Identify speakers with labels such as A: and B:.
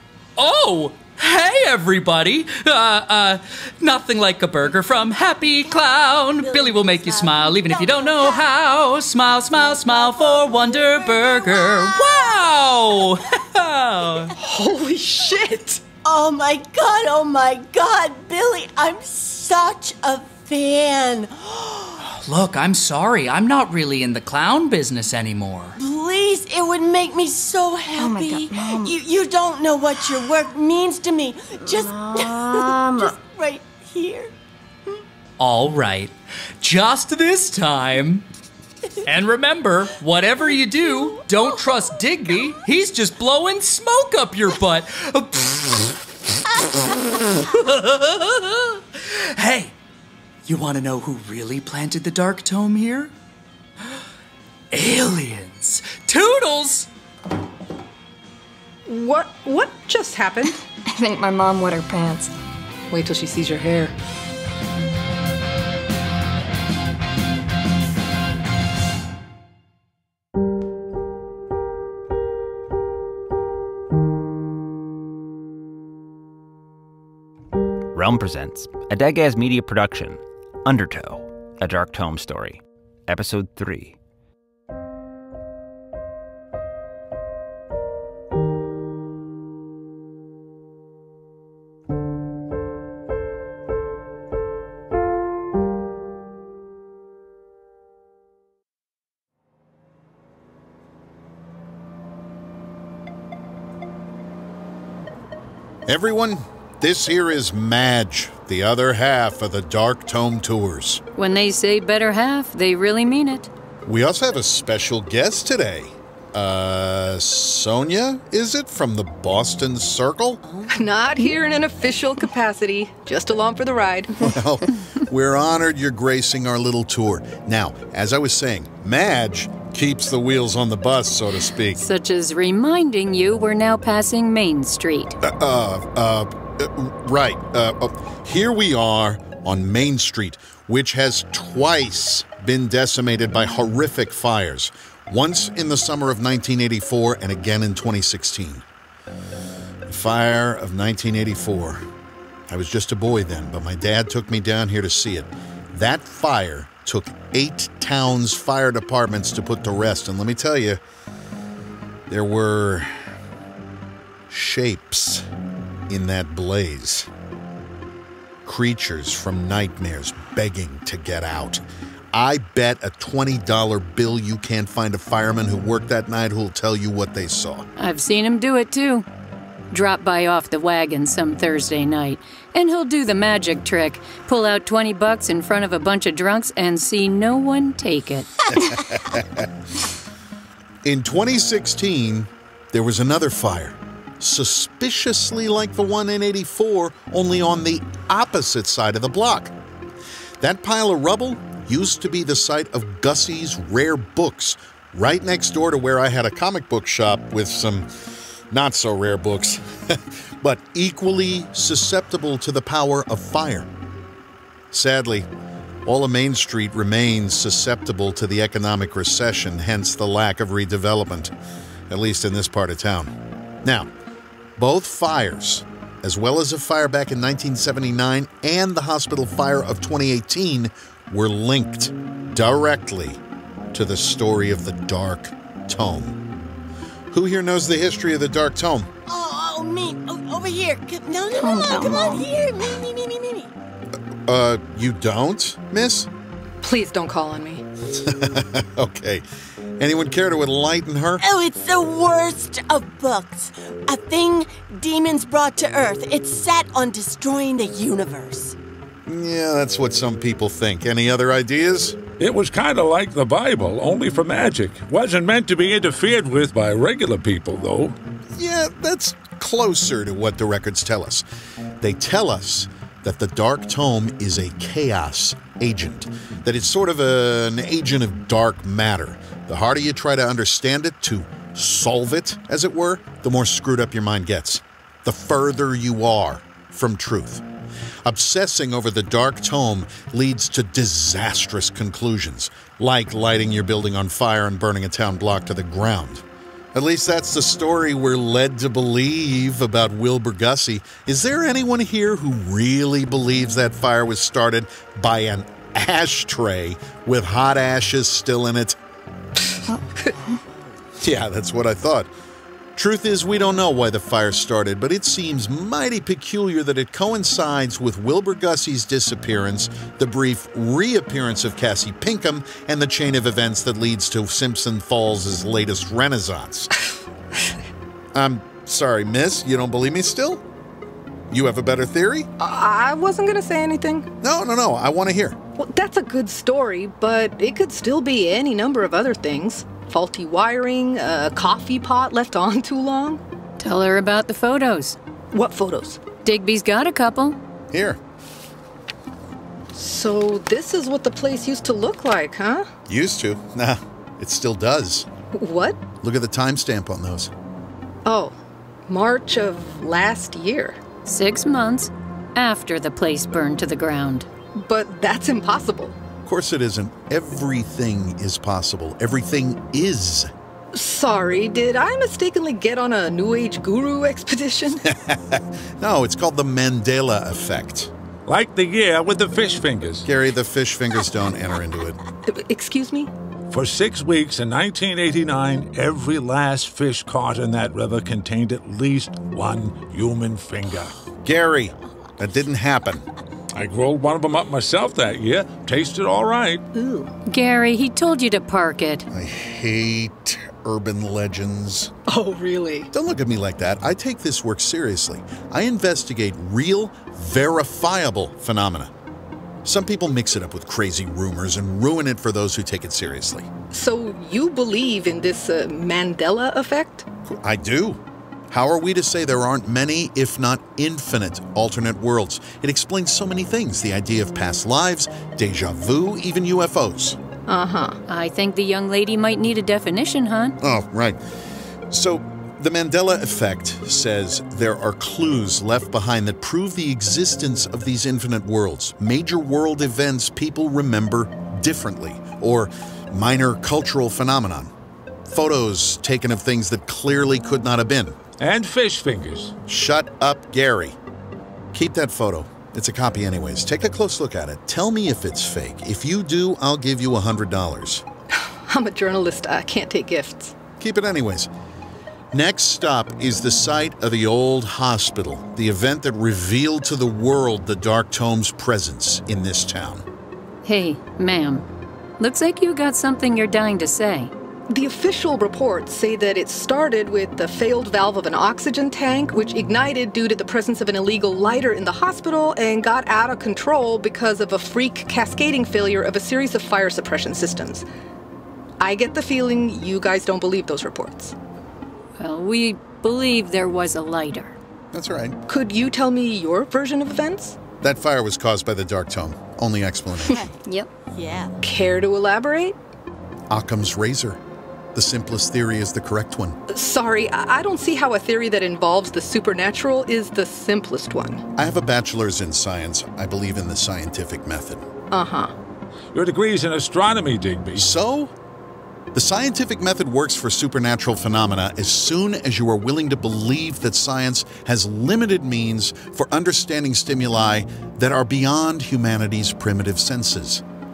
A: oh, hey everybody. Uh, uh, nothing like a burger from Happy Clown. Billy will make you smile, even if you don't know how. Smile, smile, smile for Wonder Burger. Wow!
B: Holy shit!
C: Oh my god, oh my god, Billy, I'm such a fan.
A: Look, I'm sorry. I'm not really in the clown business anymore.
C: Please, it would make me so oh
D: my
C: happy.
D: God, Mom.
C: You you don't know what your work means to me. Just,
D: Mom.
C: just right here.
A: All right. Just this time. And remember, whatever you do, don't trust Digby. He's just blowing smoke up your butt. hey, you want to know who really planted the dark tome here? Aliens. Toodles!
B: What what just happened?
D: I think my mom wet her pants.
B: Wait till she sees your hair.
E: Realm presents a Dagaz Media production, Undertow, a Dark Tome story, Episode 3.
F: Everyone, this here is Madge, the other half of the Dark Tome Tours.
G: When they say better half, they really mean it.
F: We also have a special guest today. Uh, Sonia, is it, from the Boston Circle?
B: Not here in an official capacity, just along for the ride.
F: Well, we're honored you're gracing our little tour. Now, as I was saying, Madge keeps the wheels on the bus, so to speak.
G: Such as reminding you we're now passing Main Street.
F: Uh, uh, uh, right. Uh, uh, here we are on Main Street, which has twice been decimated by horrific fires. Once in the summer of 1984 and again in 2016. The fire of 1984. I was just a boy then, but my dad took me down here to see it. That fire took eight towns' fire departments to put to rest, and let me tell you, there were shapes in that blaze. Creatures from nightmares begging to get out. I bet a $20 bill you can't find a fireman who worked that night who'll tell you what they saw.
G: I've seen him do it too. Drop by off the wagon some Thursday night, and he'll do the magic trick pull out 20 bucks in front of a bunch of drunks and see no one take it.
F: In 2016, there was another fire, suspiciously like the one in 84, only on the opposite side of the block. That pile of rubble used to be the site of Gussie's Rare Books, right next door to where I had a comic book shop with some not so rare books, but equally susceptible to the power of fire. Sadly, all of Main Street remains susceptible to the economic recession, hence the lack of redevelopment, at least in this part of town. Now, both fires, as well as a fire back in 1979 and the hospital fire of 2018, were linked directly to the story of the Dark Tome. Who here knows the history of the Dark Tome?
C: Oh, oh, me. Oh, over here. Come- No, no, no,
D: Calm
C: no. Come on here. Me, me, me, me, me, me.
F: Uh, you don't, miss?
B: Please don't call on me.
F: Okay. Anyone care to enlighten her?
C: Oh, it's the worst of books. A thing demons brought to Earth. It's set on destroying the universe.
F: Yeah, that's what some people think. Any other ideas?
H: It was kind of like the Bible, only for magic. Wasn't meant to be interfered with by regular people, though.
F: Yeah, that's closer to what the records tell us. They tell us that the Dark Tome is a chaos agent, that it's sort of a- an agent of dark matter. The harder you try to understand it, to solve it, as it were, the more screwed up your mind gets. The further you are from truth. Obsessing over the Dark Tome leads to disastrous conclusions, like lighting your building on fire and burning a town block to the ground. At least that's the story we're led to believe about Wilbur Gussie. Is there anyone here who really believes that fire was started by an ashtray with hot ashes still in it? Oh. yeah, that's what I thought. Truth is, we don't know why the fire started, but it seems mighty peculiar that it coincides with Wilbur Gussie's disappearance, the brief reappearance of Cassie Pinkham, and the chain of events that leads to Simpson Falls' latest renaissance. I'm sorry, miss, you don't believe me still? You have a better theory?
B: I wasn't gonna say anything.
F: No, no, no, I want to hear.
B: Well, that's a good story, but it could still be any number of other things. Faulty wiring, a coffee pot left on too long.
G: Tell her about the photos.
B: What photos?
G: Digby's got a couple.
F: Here,
B: So, this is what the place used to look like, huh?
F: used to. Nah, it still does.
B: What?
F: Look at the timestamp on those.
B: Oh, March of last year.
G: Six months after the place burned to the ground.
B: But that's impossible.
F: Of course, it isn't. Everything is possible. Everything is.
B: Sorry, did I mistakenly get on a New Age guru expedition?
F: No, it's called the Mandela effect.
H: Like the year with the fish fingers.
F: Gary, the fish fingers don't enter into it.
B: Excuse me?
H: For six weeks in 1989, every last fish caught in that river contained at least one human finger.
F: Gary, that didn't happen.
H: I grilled one of them up myself that year. Tasted all right.
B: Ooh.
G: Gary, he told you to park it.
F: I hate urban legends.
B: Oh, really?
F: Don't look at me like that. I take this work seriously. I investigate real, verifiable phenomena. Some people mix it up with crazy rumors and ruin it for those who take it seriously.
B: So, you believe in this uh, Mandela effect?
F: I do. How are we to say there aren't many, if not infinite, alternate worlds? It explains so many things the idea of past lives, deja vu, even UFOs.
B: Uh huh.
G: I think the young lady might need a definition, hon.
F: Oh, right. So, the Mandela effect says there are clues left behind that prove the existence of these infinite worlds, major world events people remember differently, or minor cultural phenomenon. Photos taken of things that clearly could not have been.
H: And fish fingers.
F: Shut up, Gary. Keep that photo. It's a copy, anyways. Take a close look at it. Tell me if it's fake. If you do, I'll give you a $100.
B: I'm a journalist. I can't take gifts.
F: Keep it, anyways. Next stop is the site of the old hospital, the event that revealed to the world the Dark Tome's presence in this town.
G: Hey, ma'am. Looks like you got something you're dying to say.
B: The official reports say that it started with the failed valve of an oxygen tank, which ignited due to the presence of an illegal lighter in the hospital and got out of control because of a freak cascading failure of a series of fire suppression systems. I get the feeling you guys don't believe those reports.
G: Well, we believe there was a lighter.
F: That's right.
B: Could you tell me your version of events?
F: That fire was caused by the Dark Tome. Only explanation.
D: Yep.
C: Yeah.
B: Care to elaborate?
F: Occam's razor. The simplest theory is the correct one.
B: Sorry, I I don't see how a theory that involves the supernatural is the simplest one.
F: I have a bachelor's in science. I believe in the scientific method.
B: Uh huh.
H: Your degree's in astronomy, Digby.
F: So, the scientific method works for supernatural phenomena as soon as you are willing to believe that science has limited means for understanding stimuli that are beyond humanity's primitive senses.